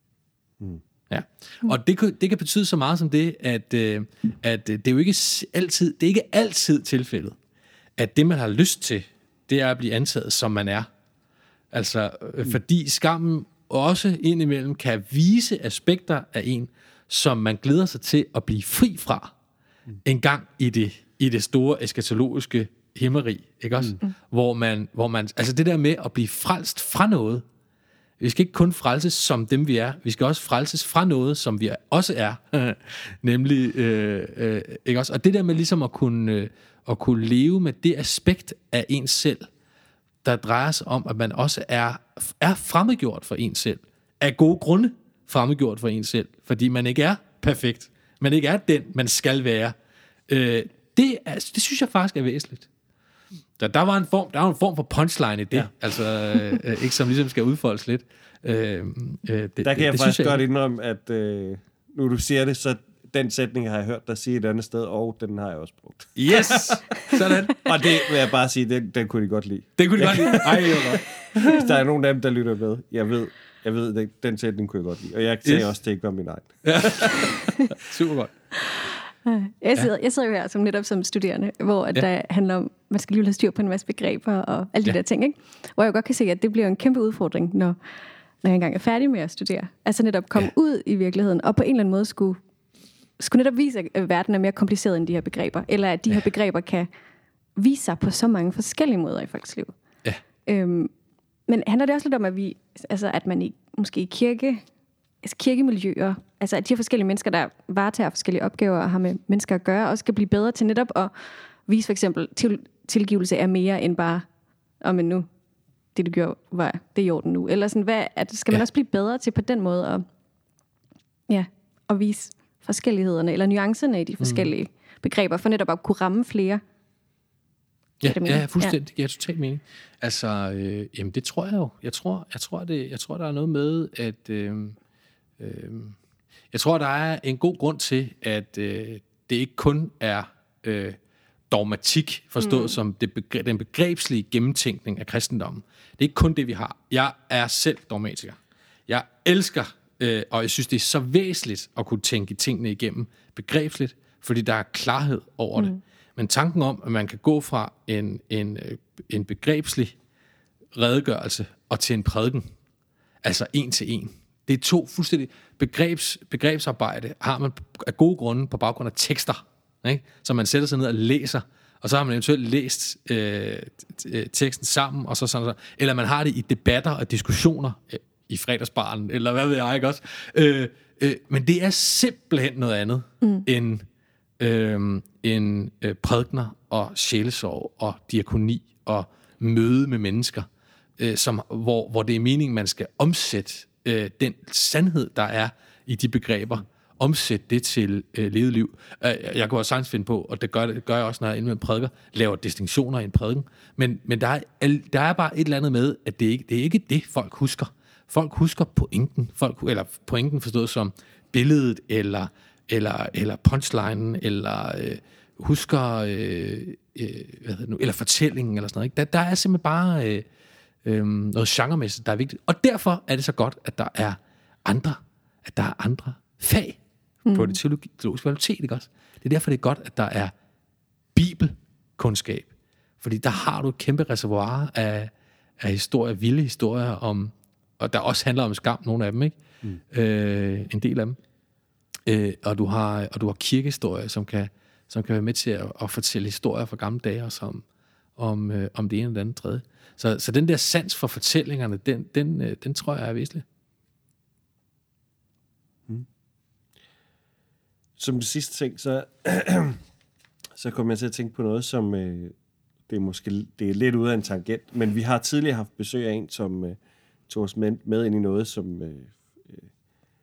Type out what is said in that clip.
Mm. Ja. Og det kan, det kan betyde så meget som det, at, øh, at det er jo ikke altid, det er ikke altid tilfældet, at det, man har lyst til, det er at blive antaget, som man er. Altså, øh, fordi skammen også indimellem kan vise aspekter af en, som man glæder sig til at blive fri fra en gang i det, i det store eskatologiske himmeri, ikke også? Mm. Hvor man, hvor man, altså det der med at blive frelst fra noget, vi skal ikke kun frelses som dem, vi er. Vi skal også frelses fra noget, som vi også er. Nemlig, øh, øh, ikke også? Og det der med ligesom at kunne, øh, at kunne leve med det aspekt af ens selv, der drejer sig om, at man også er, er fremmedgjort for ens selv. Af gode grunde fremmedgjort for ens selv. Fordi man ikke er perfekt. Man ikke er den, man skal være. Øh, det, er, det synes jeg faktisk er væsentligt. Der, der var en form, der var en form for punchline i det, ja. altså øh, ikke som ligesom skal udfoldes lidt. Øh, øh, det, der kan det, jeg det, faktisk jeg, godt indrømme, at øh, nu du siger det, så den sætning har jeg hørt dig sige et andet sted, og den har jeg også brugt. Yes! Sådan. og det vil jeg bare sige, den, den kunne de godt lide. Den kunne de godt lide? Ej, godt. Hvis der er nogen af dem, der lytter med, jeg ved, jeg ved den, den sætning kunne jeg godt lide. Og jeg sagde yes. også, det ikke var min egen. Ja. Super godt. Jeg sidder, ja. jeg sidder jo her som netop som studerende, hvor ja. der handler om, man skal lige have styr på en masse begreber og alle de ja. der ting. Ikke? Hvor jeg godt kan se, at det bliver en kæmpe udfordring, når, når jeg engang er færdig med at studere. Altså netop komme ja. ud i virkeligheden, og på en eller anden måde skulle, skulle netop vise, at verden er mere kompliceret end de her begreber. Eller at de ja. her begreber kan vise sig på så mange forskellige måder i folks liv. Ja. Øhm, men handler det også lidt om, at, vi, altså, at man i, måske i kirke kirkemiljøer, altså at de her forskellige mennesker, der varetager forskellige opgaver og har med mennesker at gøre, også skal blive bedre til netop at vise for eksempel, til, tilgivelse er mere end bare, om oh, men nu, det du gjorde, var det i orden nu. Eller sådan, hvad, at skal man ja. også blive bedre til på den måde at, ja, at vise forskellighederne, eller nuancerne i de forskellige mm. begreber, for netop at kunne ramme flere. Ja, det ja, fuldstændig. Det giver totalt mening. Altså, øh, jamen det tror jeg jo. Jeg tror, jeg tror, det, jeg tror der er noget med, at, øh, Øh, jeg tror, der er en god grund til, at øh, det ikke kun er øh, dogmatik, forstået mm. som det begre- den begrebslige gennemtænkning af kristendommen. Det er ikke kun det, vi har. Jeg er selv dogmatiker. Jeg elsker, øh, og jeg synes, det er så væsentligt at kunne tænke tingene igennem begrebsligt, fordi der er klarhed over mm. det. Men tanken om, at man kan gå fra en, en, øh, en begrebslig redegørelse og til en prædiken, altså en til en, det er to fuldstændig begrebs, begrebsarbejde, har man af gode grunde på baggrund af tekster, ikke? så man sætter sig ned og læser, og så har man eventuelt læst øh, teksten sammen, og så sådan så. Eller man har det i debatter og diskussioner øh, i fredagsbaren, eller hvad ved jeg ikke også. Øh, øh, men det er simpelthen noget andet mm. end, øh, end øh, prædikner og sjælesorg og diakoni og møde med mennesker, øh, som, hvor, hvor det er meningen, man skal omsætte øh, den sandhed, der er i de begreber, omsætte det til øh, levet liv. Øh, jeg kunne også sagtens finde på, og det gør, det gør jeg også, når jeg er med prædiker, laver distinktioner i en prædiken. Men, men der, er, der er bare et eller andet med, at det ikke det er ikke det, folk husker. Folk husker pointen, folk, eller pointen forstået som billedet, eller, eller, eller punchlinen, eller øh, husker, øh, øh, hvad hedder nu, eller fortællingen, eller sådan noget. Ikke? Der, der er simpelthen bare øh, øh, noget genremæssigt, der er vigtigt. Og derfor er det så godt, at der er andre, at der er andre fag mm. på det teologiske fakultet, ikke også? Det er derfor, det er godt, at der er bibelkundskab. Fordi der har du et kæmpe reservoir af, af historier, vilde historier om, og der også handler om skam, nogle af dem, ikke? Mm. Øh, en del af dem. Øh, og, du har, og du har kirkehistorier, som kan, som kan være med til at, at fortælle historier fra gamle dage, og som, om, øh, om det ene eller det andet tredje. Så, så den der sans for fortællingerne, den, den, øh, den tror jeg er væsentlig. Mm. Som det sidste ting, så, så kommer jeg til at tænke på noget, som øh, det er måske det er lidt ude af en tangent, men vi har tidligere haft besøg af en, som øh, tog os med, med ind i noget, som øh, øh